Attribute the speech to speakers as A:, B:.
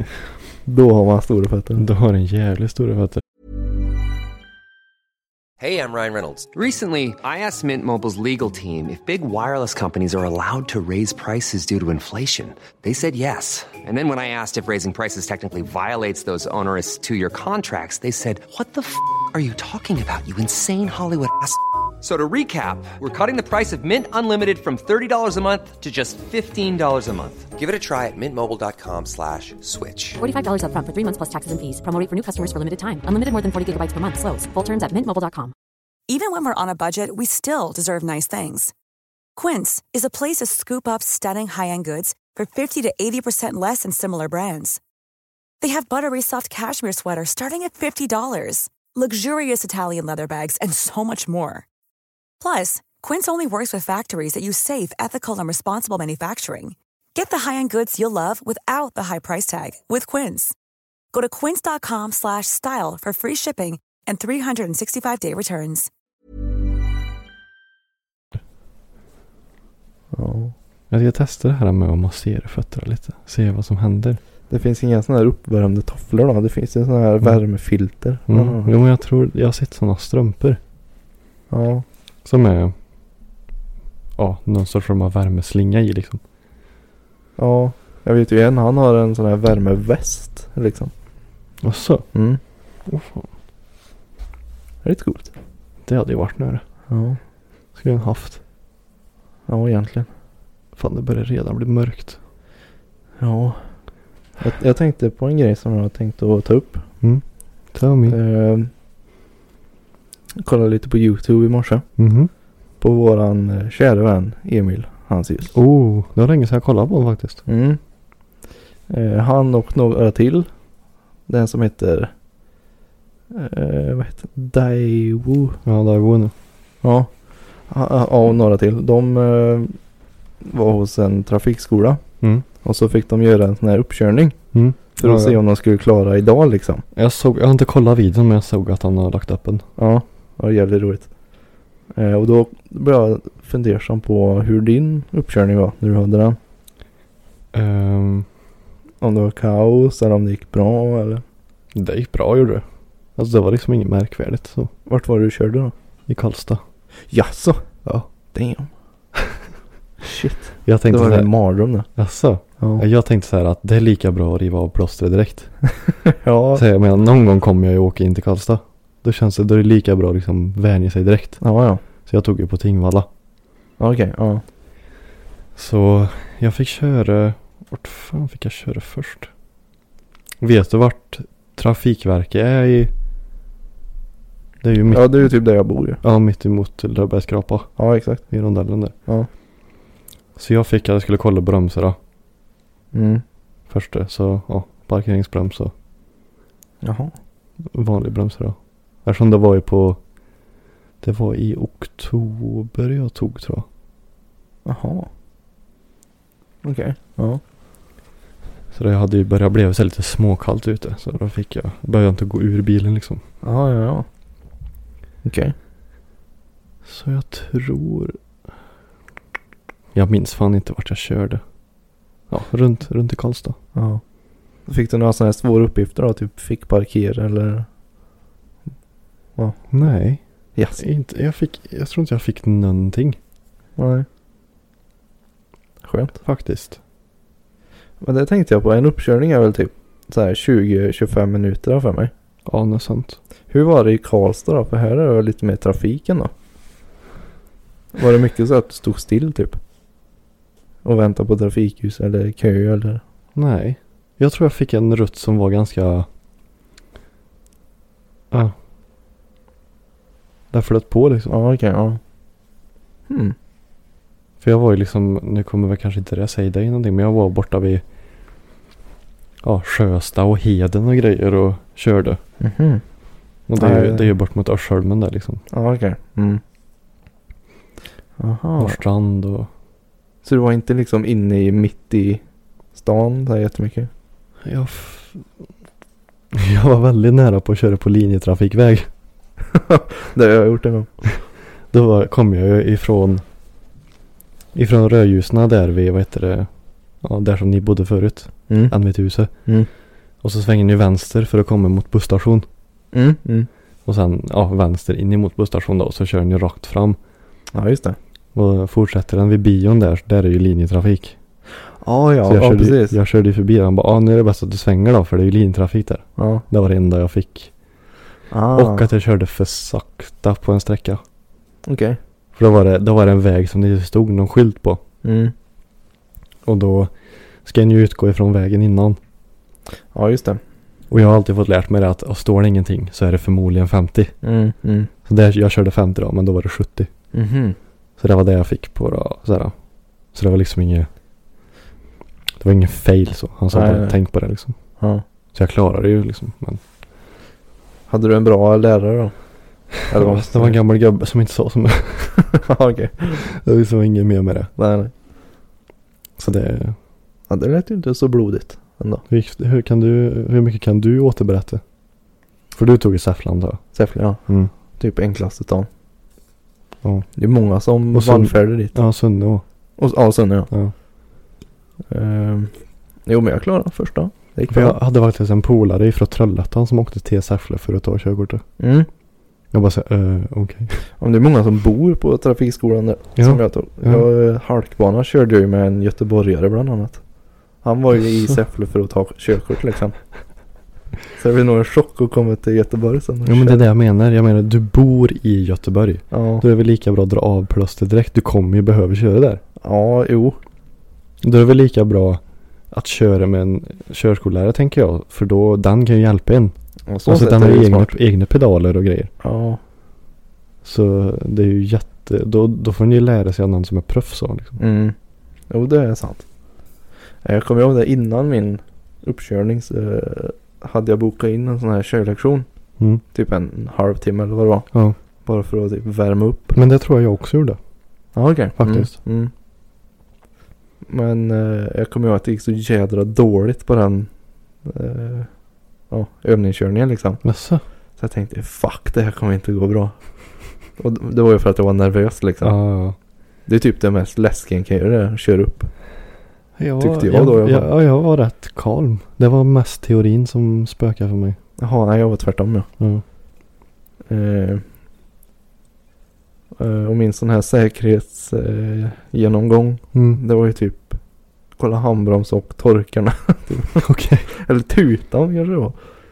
A: Då har man stora fötter.
B: Du har en jävligt stor fötter.
C: Hey, I'm Ryan Reynolds. Recently, I asked Mint Mobile's legal team if big wireless companies are allowed to raise prices due to inflation. They said yes. And then when I asked if raising prices technically violates those onerous two year contracts, they said, What the f are you talking about, you insane Hollywood ass? f- So to recap, we're cutting the price of Mint Unlimited from $30 a month to just $15 a month. Give it a try at mintmobile.com slash switch.
D: $45 up front for three months plus taxes and fees. Promoting for new customers for limited time. Unlimited more than 40 gigabytes per month. Slows. Full terms at mintmobile.com.
E: Even when we're on a budget, we still deserve nice things. Quince is a place to scoop up stunning high-end goods for 50 to 80% less than similar brands. They have buttery soft cashmere sweaters starting at $50, luxurious Italian leather bags, and so much more. Plus, Quince only works with factories that use safe, ethical, and responsible manufacturing. Get the high-end goods you'll love without the high price tag with Quince. Go to quince.com/style slash style for free shipping and 365-day returns.
A: Ja.
B: Jag ska testa det här med att massera fötterna lite. Se vad som händer.
A: Det finns inga sådana här uppvärmda tofflor då. Det finns ju sådana här värmefilter.
B: Mm. Jo men jag tror, jag har sett sådana strumpor.
A: Ja.
B: Som är ja, någon sorts form av värmeslinga i liksom.
A: Ja. Jag vet ju en, han har en sån här värmeväst liksom.
B: Och så.
A: Mm.
B: Åh, fan.
A: Det är lite coolt.
B: Det hade ju varit nära.
A: Ja.
B: Skulle jag haft.
A: Ja, egentligen.
B: Fan det börjar redan bli mörkt.
A: Ja. Jag, jag tänkte på en grej som jag har tänkt att ta upp.
B: Tell me.
A: Eh, kollade lite på YouTube i morse.
B: Mhm.
A: På våran eh, kära vän Emil Hansius.
B: Oh, det var länge sedan jag kollade på den faktiskt.
A: Mm. Eh, han och några till. Den som heter... Eh, vad heter Daewoo.
B: Ja, där var nu.
A: Ja. Ha- ha- Ja, och några till. De eh, var hos en trafikskola.
B: Mm.
A: Och så fick de göra en sån här uppkörning.
B: Mm.
A: För att
B: Ja,
A: se
B: ja.
A: om de skulle klara idag liksom.
B: Jag såg, jag har inte kollat videon men jag såg att han har lagt upp den.
A: Ja, det var jävligt roligt. Eh, och då blev jag fundersam på hur din uppkörning var när du hade den.
B: Ehm,
A: Om det var kaos eller om det gick bra eller
B: det gick bra gjorde det. Alltså det var liksom inget märkvärdigt så.
A: vart var det du körde då?
B: I Karlstad.
A: Jaså?
B: Ja.
A: Damn. Shit.
B: Jag
A: Det
B: tänkte
A: var en
B: såhär.
A: mardröm det.
B: Jaså? Ja,
A: Ja.
B: Jag tänkte så här att det är lika bra att riva av plåstret direkt.
A: Ja.
B: Så jag menar, någon gång kommer jag ju åka in till Karlstad. Då känns det, då är det lika bra att liksom vänja sig direkt.
A: Ja, ja.
B: Så jag tog ju på Tingvalla.
A: Okej, ja.
B: Så jag fick köra, vart fan fick jag köra först? Vet du vart Trafikverket är i? Det är ju mitt,
A: Ja, det är ju typ där jag bor ju.
B: ja, mitt emot Löfbergskrapa
A: Ja, exakt.
B: i rondellen där.
A: Ja.
B: Så jag fick att jag skulle kolla bromsarna
A: Mm.
B: först. Så ja, parkeringsbroms och
A: Jaha.
B: vanlig bromsa då. Eftersom det var ju på... Det var i oktober jag tog tror jag.
A: Jaha. Okej. Ja.
B: Så det hade ju börjat bli så lite småkallt ute. Så då fick jag, började jag inte gå ur bilen liksom.
A: Ja, ja, ja. Okej.
B: Så jag tror... Jag minns fan inte vart jag körde. Ja, runt, runt i Karlstad.
A: Ja. Fick du några sådana här svåra uppgifter då? Typ fick parkera eller?
B: Nej,
A: Yes.
B: inte, jag, fick, jag tror inte jag fick någonting
A: Nej. Skönt.
B: faktiskt.
A: Men det tänkte jag på. En uppkörning är väl typ så här 20-25 minuter då för mig.
B: Ja, något sånt.
A: Hur var det i Karlstad då? För här är det väl lite mer trafiken då. Var det mycket så att du stod still typ? Och väntade på trafikljus eller kö eller?
B: Nej. Jag tror jag fick en rutt som var ganska... Ja. Där flöt på liksom.
A: Ja, okej. ja. Hmm.
B: För jag var ju liksom, nu kommer väl kanske inte det säga dig någonting, men jag var borta vid ja, Sjösta och Heden och grejer och körde.
A: Mhm.
B: Och det är, ju,
A: Nej.
B: det är ju bort mot Örsholmen där liksom.
A: Ja, okej. Mm. Aha.
B: Norrstrand och...
A: Så du var inte liksom inne i mitt i stan där jättemycket?
B: Jag, f- jag var väldigt nära på att köra på linjetrafikväg.
A: Det har jag gjort en gång.
B: Då var, kom jag ju ifrån ifrån rödljusna där vid, vad heter det, ja, där som ni bodde förut,
A: Mm.
B: Anvithuset.
A: Mm.
B: Och så svänger ni vänster för att komma mot busstation.
A: Mm. Mm.
B: Och sen ja, vänster in emot busstationen då och så kör ni rakt fram.
A: Ja, just det.
B: Och fortsätter den vid bion där, där är ju linjetrafik.
A: Ja, ja,
B: så jag,
A: ja
B: körde,
A: precis.
B: jag körde ju förbi den och bara, ah, nu är det bäst att du svänger då för det är ju linjetrafik där.
A: Ja.
B: Det var det enda jag fick.
A: Ah.
B: Och att jag körde för sakta på en sträcka.
A: Okej.
B: För då var det, då var det en väg som det inte stod någon skylt på.
A: Mm.
B: Och då ska en ju utgå ifrån vägen innan.
A: Ja, just det.
B: Och jag har alltid fått lärt mig det att, och står det ingenting så är det förmodligen 50.
A: Mm. Mm.
B: Så där, jag körde 50 då, men då var det 70.
A: Mhm.
B: Så det var det jag fick på då, så, här. så det var liksom inget Det var ingen fail så. Han sa
A: Nej,
B: bara
A: nej.
B: tänk på det liksom.
A: Ja.
B: Så jag klarade det ju liksom. Men
A: Hade du en bra lärare då? Eller vad?
B: det var en gammal gubbe som inte sa som
A: Ja, okej.
B: Det var liksom inget mer med det.
A: Nej, nej.
B: Så det,
A: Ja, det lät ju inte så blodigt ändå.
B: hur, gick- hur, kan du, hur mycket kan du återberätta? För du tog i Säffland då?
A: Säffle, ja.
B: Mm.
A: Typ enklaste stan.
B: Ja.
A: Det är många som
B: Och sen-
A: vallfärdar dit.
B: Ja, Sunne och.
A: Och, ja, sen ja.
B: Ja.
A: Ehm, jo, men jag klarade första. Det gick
B: För jag
A: bra.
B: hade faktiskt en polare ifrån Trollhättan som åkte till Säffle för att ta körkortet.
A: Mm.
B: Jag bara såhär, eh, okej.
A: Om det är många som bor på trafikskolan där.
B: Ja.
A: Som jag tog.
B: Ja.
A: Jag, eh, halkbana körde jag ju med en göteborgare bland annat. Han var ju i
B: Jaså.
A: Säffle för att ta körkort liksom. Så det blir nog en chock att komma till Göteborg sen. och
B: Jo men det är
A: köra.
B: det jag menar. Jag menar du bor i Göteborg.
A: Ja.
B: Då är det väl lika bra att dra av plåster direkt. Du kommer ju behöva köra där.
A: ja, jo.
B: Då är det väl lika bra att köra med en körskollärare tänker jag. För då, den kan ju hjälpa en.
A: Och så
B: Alltså
A: sätt
B: den
A: är
B: har
A: det
B: ju
A: ju
B: egna,
A: smart.
B: egna pedaler och grejer.
A: Ja.
B: Så det är ju jätte... Då, då får ni ju lära sig av någon som är proffs av liksom.
A: Mm. Jo, det är sant. Eh, Jag kommer ihåg det innan min uppkörning så eh, hade jag bokat in en sån här körlektion.
B: Mm.
A: Typ en halvtimme eller vad det var.
B: Ja.
A: Bara för att typ värma upp.
B: Men det tror jag jag också gjorde.
A: Ja, okej.
B: Faktiskt.
A: Mm. Mm. Men eh, jag kommer ihåg att det gick så jädra dåligt på den eh, ja, övningskörningen liksom.
B: Jaså?
A: Så jag tänkte fuck det här kommer inte gå bra. Och d- det var ju för att jag var nervös liksom.
B: Ja.
A: Det är typ det mest läskiga en kan göra, det är att köra upp.
B: Jag,
A: Tyckte jag då i alla fall.
B: Ja, jag var rätt kalm. Det var mest teorin som spökade för mig.
A: Jaha, nej jag var tvärtom ja.
B: Ja.
A: Eh, eh, och min sån här säkerhetsgenomgång. Eh, genomgång,
B: Mm.
A: det var ju typ kolla handbroms och torkarna.
B: Okej.
A: Eller tutan kanske det var.